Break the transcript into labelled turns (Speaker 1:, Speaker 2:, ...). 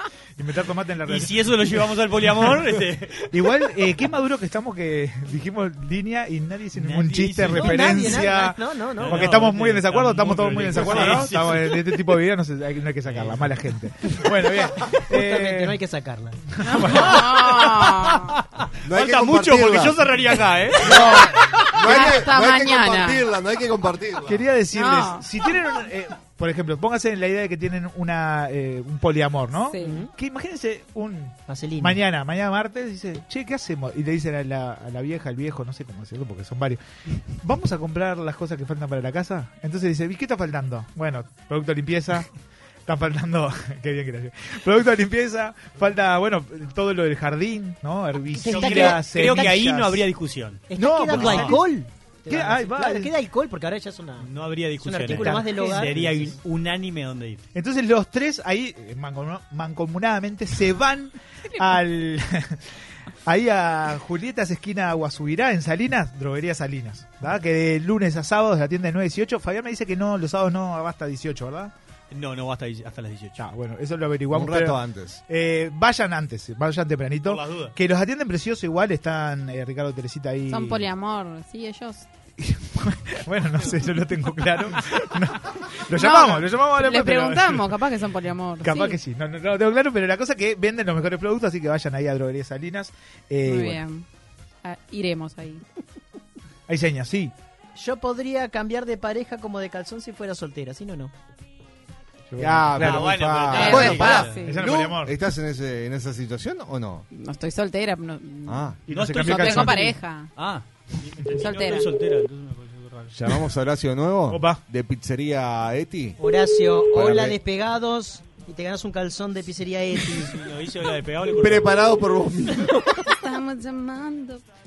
Speaker 1: Inventar tomate en la
Speaker 2: Y
Speaker 1: relación.
Speaker 2: si eso lo llevamos al poliamor, este-
Speaker 1: Igual, eh, qué maduro que estamos que dijimos línea y nadie hizo ningún
Speaker 2: Nadie
Speaker 1: chiste,
Speaker 2: hizo- No,
Speaker 1: referencia.
Speaker 3: nadie, nadie, no, no, no.
Speaker 1: Porque
Speaker 3: No,
Speaker 1: estamos
Speaker 3: no,
Speaker 1: muy en desacuerdo,
Speaker 3: estamos
Speaker 1: estamos todos muy en desacuerdo,
Speaker 3: sí,
Speaker 1: ¿no?
Speaker 3: sí,
Speaker 1: Estamos
Speaker 3: sí.
Speaker 1: en este tipo de videos, no, se- hay- no hay que
Speaker 2: Eh.
Speaker 1: sacarla, mala gente. Bueno, bien.
Speaker 3: Justamente, no hay que sacarla.
Speaker 4: No hay que
Speaker 2: Falta mucho
Speaker 4: compartirla.
Speaker 2: porque yo cerraría acá, ¿eh?
Speaker 4: No hay que,
Speaker 2: Hasta
Speaker 4: no hay que
Speaker 2: mañana.
Speaker 4: compartirla, no hay que compartirla.
Speaker 1: Quería decirles,
Speaker 4: No.
Speaker 1: si tienen, un- eh, por ejemplo, pónganse en la idea de que tienen una, eh, un poliamor, ¿no? Que imagínense un mañana, mañana martes, dice, che, ¿qué hacemos? Y le dicen a la, a la vieja, al viejo, no sé cómo decirlo, porque son varios. ¿Vamos a comprar las cosas que faltan para la casa? Entonces dice, ¿y qué está faltando? Bueno, producto de limpieza. Están faltando, qué bien que la llevé. Producto de limpieza, falta, bueno, todo lo del jardín, ¿no?
Speaker 2: Yo
Speaker 1: Herbicidas,
Speaker 2: creo, creo que ahí no
Speaker 1: semillas.
Speaker 2: habría discusión.
Speaker 3: ¿Está
Speaker 1: No,
Speaker 3: quedando
Speaker 1: porque-
Speaker 3: alcohol?
Speaker 1: ¿Qué? Ay, va,
Speaker 3: Claro,
Speaker 1: el-
Speaker 3: queda alcohol porque ahora ya es una.
Speaker 2: No habría discusión.
Speaker 3: Es un artículo
Speaker 2: acá.
Speaker 3: más del hogar.
Speaker 2: Sería
Speaker 3: Sí, sí, sí.
Speaker 2: un- unánime donde ir.
Speaker 1: Entonces los tres ahí eh, mancomu- mancomunadamente se van al ahí a Julietas esquina Guasubirá en Salinas, droguería Salinas, ¿verdad? Que de lunes a sábados la tienda de 9 a 18. Fabián me dice que no, los sábados no abasta 18, ¿verdad?
Speaker 2: No, no, hasta, hasta las 18.
Speaker 1: Ah, bueno, eso lo averiguamos.
Speaker 2: Un rato
Speaker 1: pero,
Speaker 2: antes.
Speaker 1: eh, vayan antes, vayan tempranito.
Speaker 2: Por las dudas.
Speaker 1: Que los atienden precioso igual, están eh, Ricardo Teresita ahí.
Speaker 5: Son poliamor, sí, ellos.
Speaker 1: bueno, no sé, yo lo tengo claro. No, Lo llamamos,
Speaker 5: No,
Speaker 1: lo llamamos ahora
Speaker 5: Le
Speaker 1: después, pero-
Speaker 5: preguntamos, capaz que son poliamor.
Speaker 1: Capaz
Speaker 5: sí.
Speaker 1: que sí, no, no, no lo tengo claro, pero la cosa es que venden los mejores productos, así que vayan ahí a Droguería Salinas.
Speaker 5: Muy
Speaker 1: Eh, bueno,
Speaker 5: bien. Ah, iremos ahí.
Speaker 1: Hay señas, sí.
Speaker 3: Yo podría cambiar de pareja como de calzón si fuera soltera, si no, no.
Speaker 4: Ya,
Speaker 1: Claro,
Speaker 4: Ah, pero muy
Speaker 1: bueno,
Speaker 4: fácil.
Speaker 1: pero-
Speaker 4: Eh, Bueno,
Speaker 1: Eh,
Speaker 4: pará.
Speaker 1: sí. Eso no
Speaker 4: Lu,
Speaker 1: fue el amor.
Speaker 4: ¿Estás en, ese, en esa situación o no?
Speaker 5: No estoy soltera. No,
Speaker 4: Ah.
Speaker 1: Y
Speaker 5: no,
Speaker 1: no
Speaker 5: estoy-
Speaker 1: se cambió
Speaker 5: no tengo
Speaker 1: calzón.
Speaker 5: pareja.
Speaker 2: Ah.
Speaker 5: Soltera.
Speaker 2: No, soy soltera, entonces me pareció raro.
Speaker 4: Llamamos a Horacio de nuevo. De pizzería Eti.
Speaker 3: Horacio,
Speaker 4: Para
Speaker 3: hola
Speaker 4: ver.
Speaker 3: despegados y te ganas un calzón de pizzería Eti.
Speaker 2: Lo hice hola de pegado, le corté.
Speaker 4: Preparado por vos.
Speaker 5: Estamos llamando.